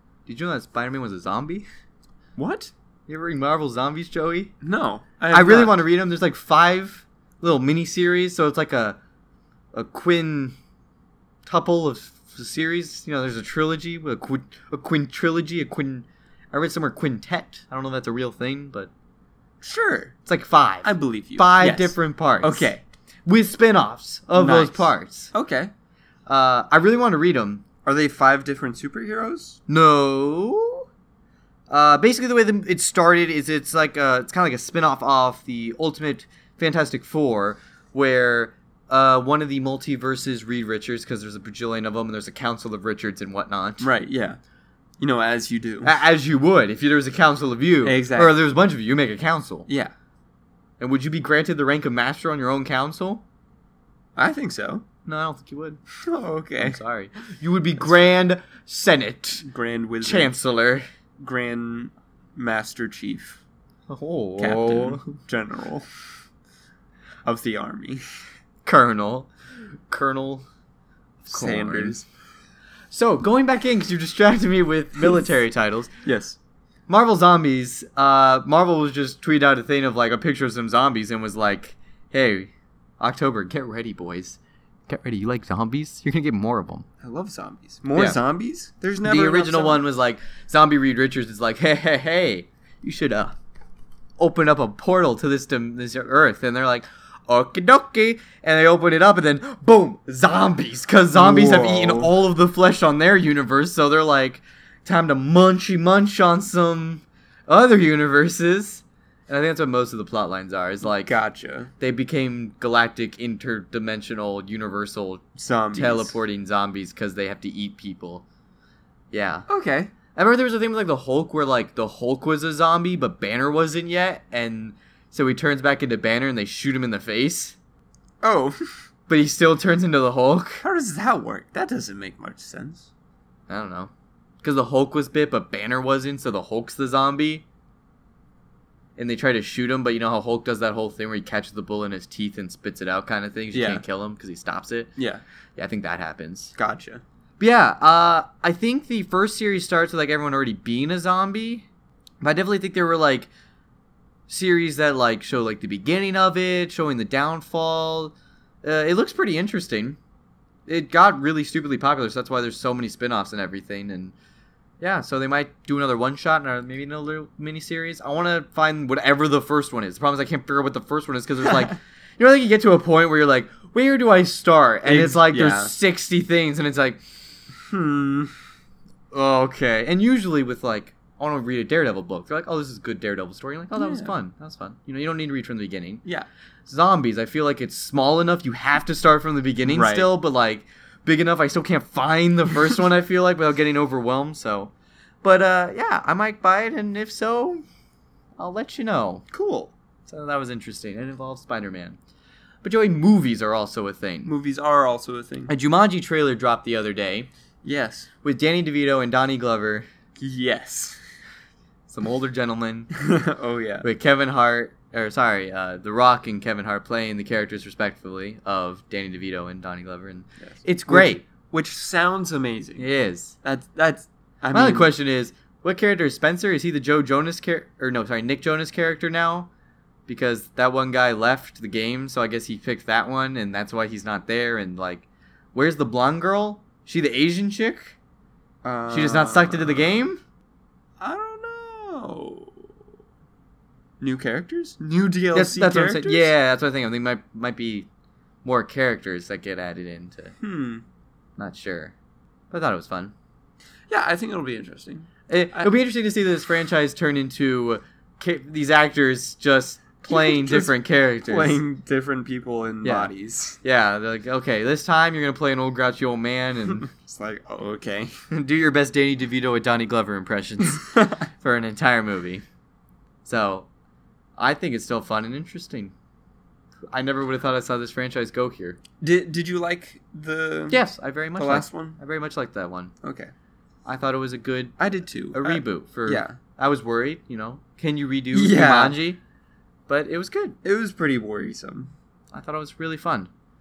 did you know that Spider-Man was a zombie? What? You ever read Marvel Zombies, Joey? No. I really want to read them. There's like five little mini series, so it's like a a quin tuple of s- series. You know, there's a trilogy, a quin a quintrilogy, a quin. I read somewhere quintet. I don't know if that's a real thing, but Sure. it's like five, I believe you. five Yes. different parts. Okay. with spin-offs of those Nice. parts. Okay. Uh, I really want to read them. Are they five different superheroes? No. Uh, basically, the way the, it started is it's like a, it's kind of like a spin-off off the Ultimate Fantastic Four, where uh, one of the multiverses, Reed Richards, because there's a bajillion of them, and there's a Council of Richards and whatnot. Right. Yeah. Ah. You know, as you do. A- As you would if there was a council of you, Exactly. or there's a bunch of you, you make a council. yeah. And would you be granted the rank of master on your own council? I think so. No, I don't think you would. Oh, okay. I'm sorry. You would be Grand Senate Grand Wizard. Chancellor. Grand Master Chief. Oh, Captain. General. Of the army. Colonel. Colonel Corn. Sanders. So going back in because you distracted me with military titles. Yes. Marvel Zombies. Uh, Marvel was just tweeted out a thing of like a picture of some zombies and was like, "Hey, October, get ready, boys. Get ready. You like zombies? You're gonna get more of them." I love zombies. More Yeah. zombies? There's never the enough original zombies. one was like zombie Reed Richards is like, "Hey, hey, hey, you should uh, open up a portal to this dim- this Earth," and they're like, okie dokie. And they open it up, and then boom, zombies. Because zombies have eaten Whoa. all of the flesh on their universe, so they're like, time to munchy munch on some other universes. And I think that's what most of the plot lines are. Is like Gotcha. they became galactic, interdimensional, universal Zombies. teleporting zombies because they have to eat people. Yeah. Okay. I remember there was a thing with like the Hulk where like the Hulk was a zombie but Banner wasn't yet, and so he turns back into Banner and they shoot him in the face, Oh, but he still turns into the Hulk. how does that work? That doesn't make much sense. I don't know, because the Hulk was bit but Banner wasn't, so the Hulk's the zombie. And they try to shoot him, but you know how Hulk does that whole thing where he catches the bull in his teeth and spits it out, kind of thing. You Yeah. can't kill him because he stops it. Yeah. Yeah, I think that happens. Gotcha. But yeah, uh, I think the first series starts with like everyone already being a zombie, but I definitely think there were like series that like show like the beginning of it, showing the downfall. Uh, it looks pretty interesting. It got really stupidly popular, so that's why there's so many spin-offs and everything. And yeah, so they might do another one shot and uh, maybe another mini series. I want to find whatever the first one is. The problem is I can't figure out what the first one is because there's like, you know, like you get to a point where you're like, where do I start? And it's Ex- like yeah. there's 60 things, and it's like, Hmm. Oh, Okay. And usually with like I want to read a Daredevil book. They're like, "Oh, this is a good Daredevil story." You're like, "Oh, that was Yeah. fun. That was fun." You know, you don't need to read from the beginning. Yeah. Zombies, I feel like it's small enough you have to start from the beginning Right. still, but like big enough I still can't find the first one I feel like without getting overwhelmed, so but uh yeah, I might buy it and if so, I'll let you know. Cool. So that was interesting. It involves Spider-Man. But Joey, movies are also a thing. Movies are also a thing. A Jumanji trailer dropped the other day Yes. with Danny DeVito and Donnie Glover Yes. some older gentlemen oh yeah. with Kevin Hart, or sorry, uh, The Rock and Kevin Hart playing the characters respectively of Danny DeVito and Donnie Glover, and Yes. it's great. Which sounds amazing. It is. That's that's. I My mean, other question is, what character is Spencer? Is he the Joe Jonas character, or no, sorry, Nick Jonas character now? Because that one guy left the game, so I guess he picked that one, and that's why he's not there. And like, where's the blonde girl? She the Asian chick? Uh, She just not sucked into the game? I don't know. New characters? New DLC That's, that's what I'm characters? saying. Yeah, that's what I think. I think might might be more characters that get added into. Hmm. Not sure. But I thought it was fun. Yeah, I think it'll be interesting. It, I- it'll be interesting to see this franchise turn into ca- these actors just playing Just different characters. Playing different people in Yeah. bodies. Yeah, they're like, okay, this time you're going to play an old grouchy old man It's like, oh, okay. and do your best Danny DeVito with Donnie Glover impressions for an entire movie. So, I think it's still fun and interesting. I never would have thought I saw this franchise go here. did Did you like the Yes, I very much the liked, last one? I very much liked that one. Okay, I thought it was a good I did too. a I- reboot for Uh, yeah, I was worried, you know, can you redo Yeah. Jumanji? But it was good. it was pretty worrisome. I thought it was really fun.